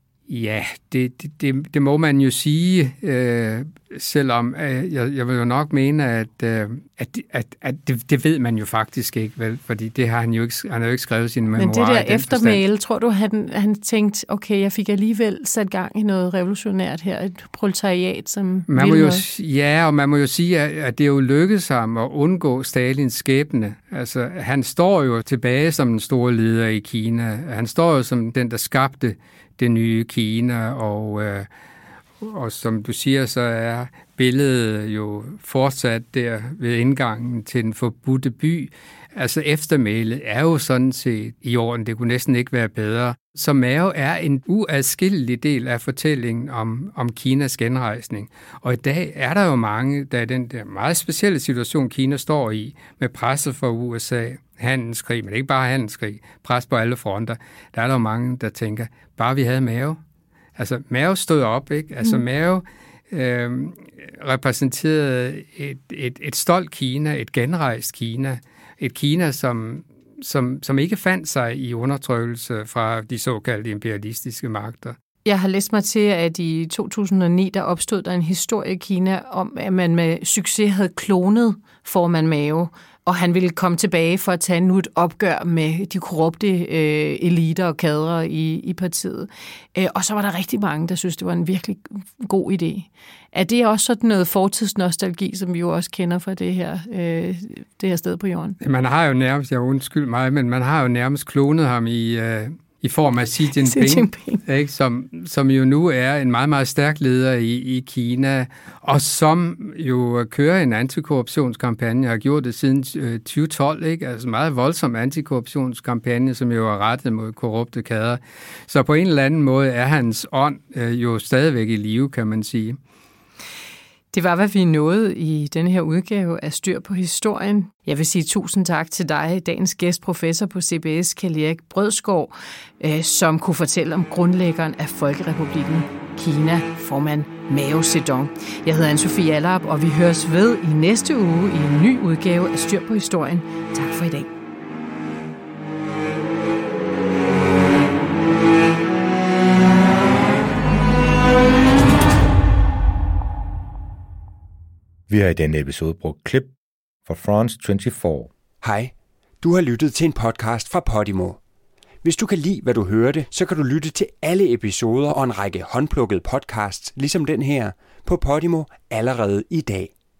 Ja, det, det, det må man jo sige, øh, selvom øh, jeg, jeg vil jo nok mene, at, øh, at, at, at det, det ved man jo faktisk ikke, vel? Fordi det har han jo ikke, han har jo ikke skrevet sine memoirer. Men det der eftermæle, tror du, han, han tænkte, okay, jeg fik alligevel sat gang i noget revolutionært her, et proletariat, som man må jo, Ja, og man må jo sige, at, at det er jo lykkedes ham at undgå Stalins skæbne. Altså, han står jo tilbage som den store leder i Kina. Han står jo som den, der skabte det nye Kina, og, øh, og som du siger, så er billedet jo fortsat der ved indgangen til den forbudte by. Altså eftermælet er jo sådan set i orden, det kunne næsten ikke være bedre. Så Mao er en uadskillelig del af fortællingen om, om Kinas genrejsning. Og i dag er der jo mange, der er den der meget specielle situation, Kina står i, med presset fra USA, handelskrig, men ikke bare handelskrig, pres på alle fronter. Der er der jo mange, der tænker, bare vi havde Mao. Altså, Mao stod op, ikke? Altså, mm. Mao øh, repræsenterede et, et, et stolt Kina, et genrejst Kina, et Kina, som, som, som ikke fandt sig i undertrykkelse fra de såkaldte imperialistiske magter. Jeg har læst mig til, at i 2009 der opstod der en historie i Kina om, at man med succes havde klonet formand Mao, og han ville komme tilbage for at tage nu et opgør med de korrupte øh, eliter og kadre i, i partiet. Øh, og så var der rigtig mange, der synes, det var en virkelig god idé. Er det også sådan noget fortidsnostalgi, som vi jo også kender fra det her, øh, det her sted på jorden? Man har jo nærmest, jeg undskyld mig, men man har jo nærmest klonet ham i, øh, i form af Xi Jinping, Xi Jinping. Ikke, som, som jo nu er en meget, meget stærk leder i, i Kina, og som jo kører en antikorruptionskampagne, har gjort det siden 2012, ikke? altså meget voldsom antikorruptionskampagne, som jo er rettet mod korrupte kader. Så på en eller anden måde er hans ånd øh, jo stadigvæk i live, kan man sige. Det var, hvad vi nåede i denne her udgave af Styr på Historien. Jeg vil sige tusind tak til dig, dagens gæst, professor på CBS, Kjell Erik Brødskov, øh, som kunne fortælle om grundlæggeren af Folkerepublikken Kina, formand Mao Zedong. Jeg hedder Anne-Sophie Allerup, og vi høres ved i næste uge i en ny udgave af Styr på Historien. Tak for i dag. Vi har i denne episode brugt klip fra France 24. Hej, du har lyttet til en podcast fra Podimo. Hvis du kan lide, hvad du hørte, så kan du lytte til alle episoder og en række håndplukkede podcasts, ligesom den her, på Podimo allerede i dag.